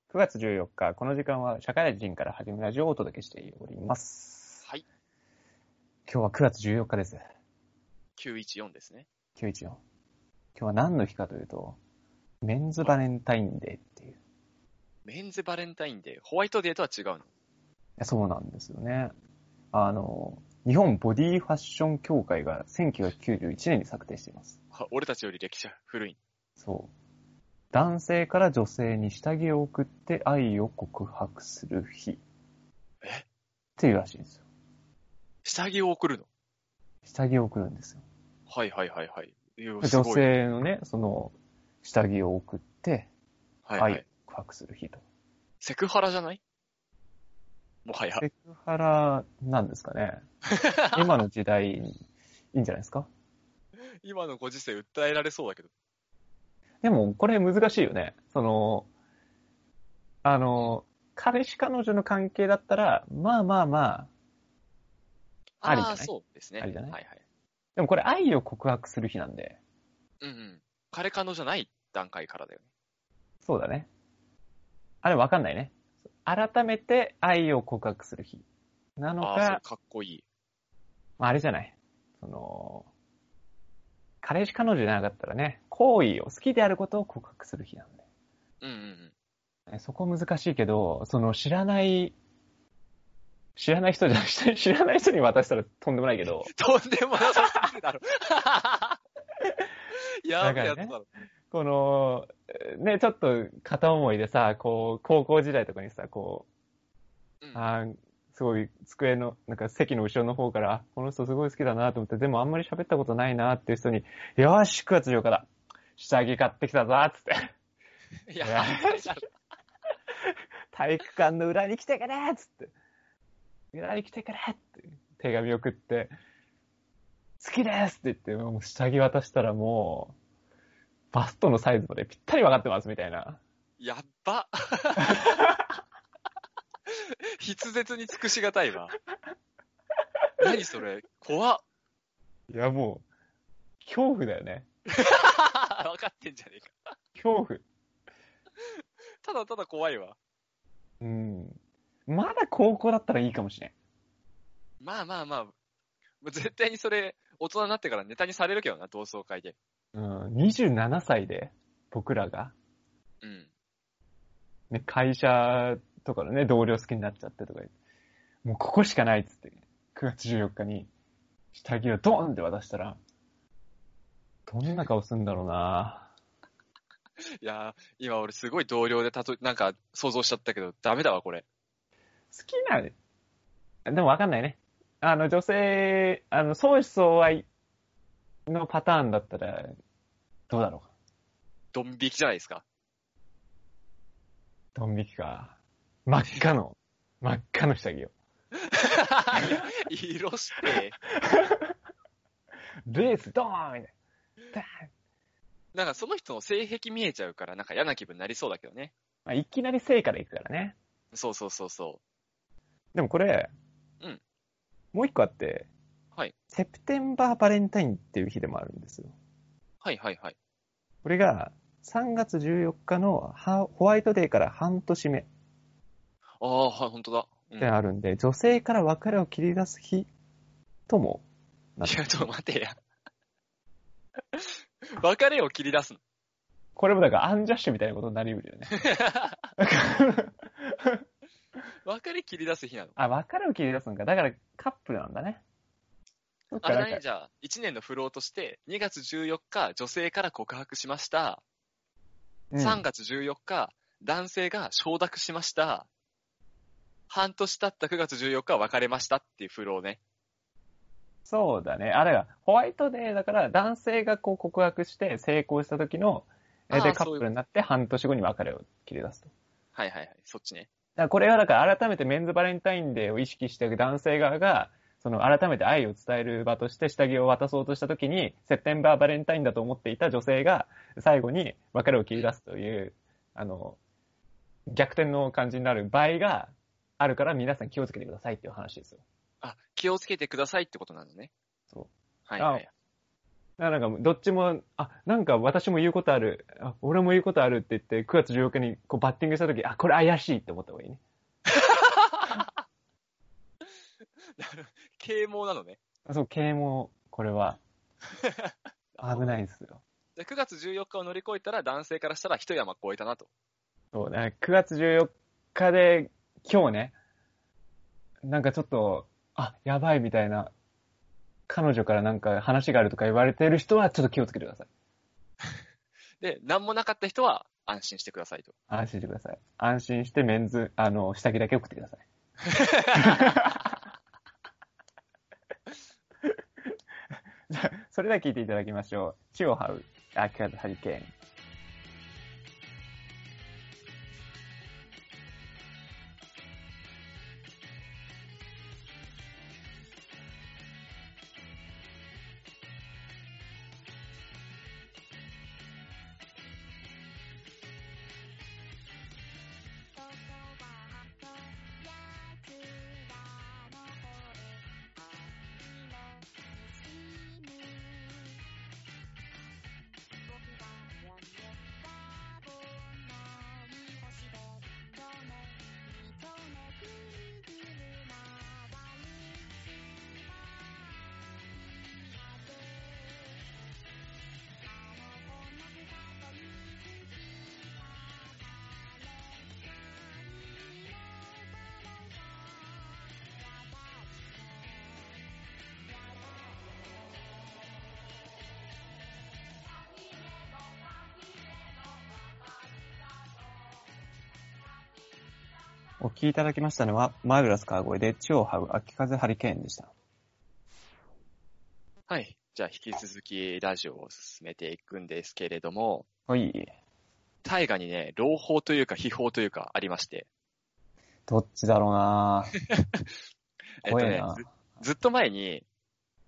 9月14日、この時間は社会人から始めラジオをお届けしております。はい。今日は9月14日です。 914ですね。 914。今日は何の日かというと、メンズバレンタインデーっていう。いメンズバレンタインデー、ホワイトデーとは違うの。 やそうなんですよね。あの、日本ボディファッション協会が1991年に策定しています。あ俺たちより歴史は古い。そう。男性から女性に下着を送って愛を告白する日。えっていうらしいんですよ。下着を送るの。下着を送るんですよ。はいはいはいはい。いやす女ごい。性のね、その、下着を送って、はい、は愛いを告白する日と。セクハラじゃないもはや。セクハラなんですか ね。今の時代、いいんじゃないですか今のご時世訴えられそうだけど。でも、これ難しいよね。その、あの、彼氏彼女の関係だったら、まあまあまあ、ありじゃなああいー、そうですね。ありじゃないはいはい。でもこれ愛を告白する日なんで、うんうん。彼彼女じゃない段階からだよね。そうだね。あれわかんないね。改めて愛を告白する日。なのああ、それか、かっこいい。まああれじゃない。その、彼氏彼女じゃなかったらね、好意を、好きであることを告白する日なんで。うんうんうん。えそこ難しいけど、その知らない、知らない人じゃな くて、知らない人に渡したらとんでもないけど、とんでもなさすぎる だろ。 やべえやつだだかろ。この、えね、ちょっと片思いでさ、こう、高校時代とかにさ、こうう、ん、あーすごい机の、なんか席の後ろの方から、あこの人すごい好きだなと思って、でもあんまり喋ったことないなっていう人に、よーし、9月8日だ下着買ってきたぞっつって。いや、いやあれだろ体育館の裏に来てくれっつって。裏に来てくれって手紙送って、好きですって言って、もう下着渡したらもう、バストのサイズまでぴったり分かってますみたいな。やっ ば筆舌に尽くしがたいわ。何それ怖っいやもう、恐怖だよね。分かってんじゃねえか。恐怖。ただただ怖いわ。うん。まだ高校だったらいいかもしれん。まあまあまあ。もう絶対にそれ、大人になってからネタにされるけどな、同窓会で。うん。27歳で、僕らが、うん。ね、会社とかのね、同僚好きになっちゃってとか言って、もうここしかないっつって、9月14日に下着をドーンって渡したら、どんな顔すんだろうないやー、今俺すごい同僚でたと、なんか想像しちゃったけど、ダメだわ、これ。好きな、でもわかんないね。あの、女性、あの、相思相愛のパターンだったら、どうだろうか。ドン引きじゃないです か。ドン引きか。真っ赤の、真っ赤の下着を。色して、レースドーンみたいな。ダーンなんかその人の性癖見えちゃうから、なんか嫌な気分になりそうだけどね。まあ、いきなり成果でいくからね。そうそうそうそう。でもこれ、うんもう一個あって、はいセプテンバーバレンタインっていう日でもあるんですよ。はいはいはい。これが3月14日のハホワイトデーから半年目ああ、はい、本当だ。うん、で いや、あるんで、女性から別れを切り出す日ともなってちるょっと待てや。 別れを切り出すの。これもだからアンジャッシュみたいなことになりうるよね。 別れ切り出す日なの。あ、別れを切り出すのか。だからカップルなんだね。そっあかれなんだかね、じゃあ、1年の不老として、2月14日、女性から告白しました。うん3月14日、男性が承諾しました。半年経った9月14日は別れましたっていう不老ね。そうだね。あれが、ホワイトデーだから、男性がこう告白して成功した時の、えあで、あカそうッいうことプルになって半年後に別れを切り出すと。だはいはいはい、そっちね。からこれはだから改めてメンズバレンタインデーを意識して男性側が、その改めて愛を伝える場として下着を渡そうとした時に、セプテンバーバレンタインだと思っていた女性が、最後に別れを切り出すという、あの、逆転の感じになる場合があるから皆さん気をつけてくださいっていう話ですよ。あ、気をつけてくださいってことなのね。そう。はいはい。あなんかもうどっちも、あ、なんか私も言うことある、あ俺も言うことあるって言って、9月14日にこうバッティングしたとき、あ、これ怪しいって思った方がいいね。なる啓蒙なのね。あそう、啓蒙、これは。危ないですよ。で9月14日を乗り越えたら男性からしたら一山越えたなと。そうね、9月14日で、今日ね、なんかちょっと、あ、やばいみたいな、彼女からなんか話があるとか言われてる人はちょっと気をつけてください。で、何もなかった人は安心してくださいと。安心してください。安心してメンズ、あの、下着だけ送ってください。 じゃあそれでは聞いていただきましょう。地を這う、秋風ハリケーン。 「ここはとやつらのほれ」「愛のしみ」「僕がやめたものに星でどめ」「糸のくるくる回るつま風」「あの音楽がとに吹き放れ」お聞きいただきましたのは、マイグラス川越で地を這う秋風ハリケーンでした。はい。じゃあ引き続きラジオを進めていくんですけれども、はい。大河にね、朗報というか秘宝というかありまして、どっちだろうなえっと怖えねな、。ずずっと前に、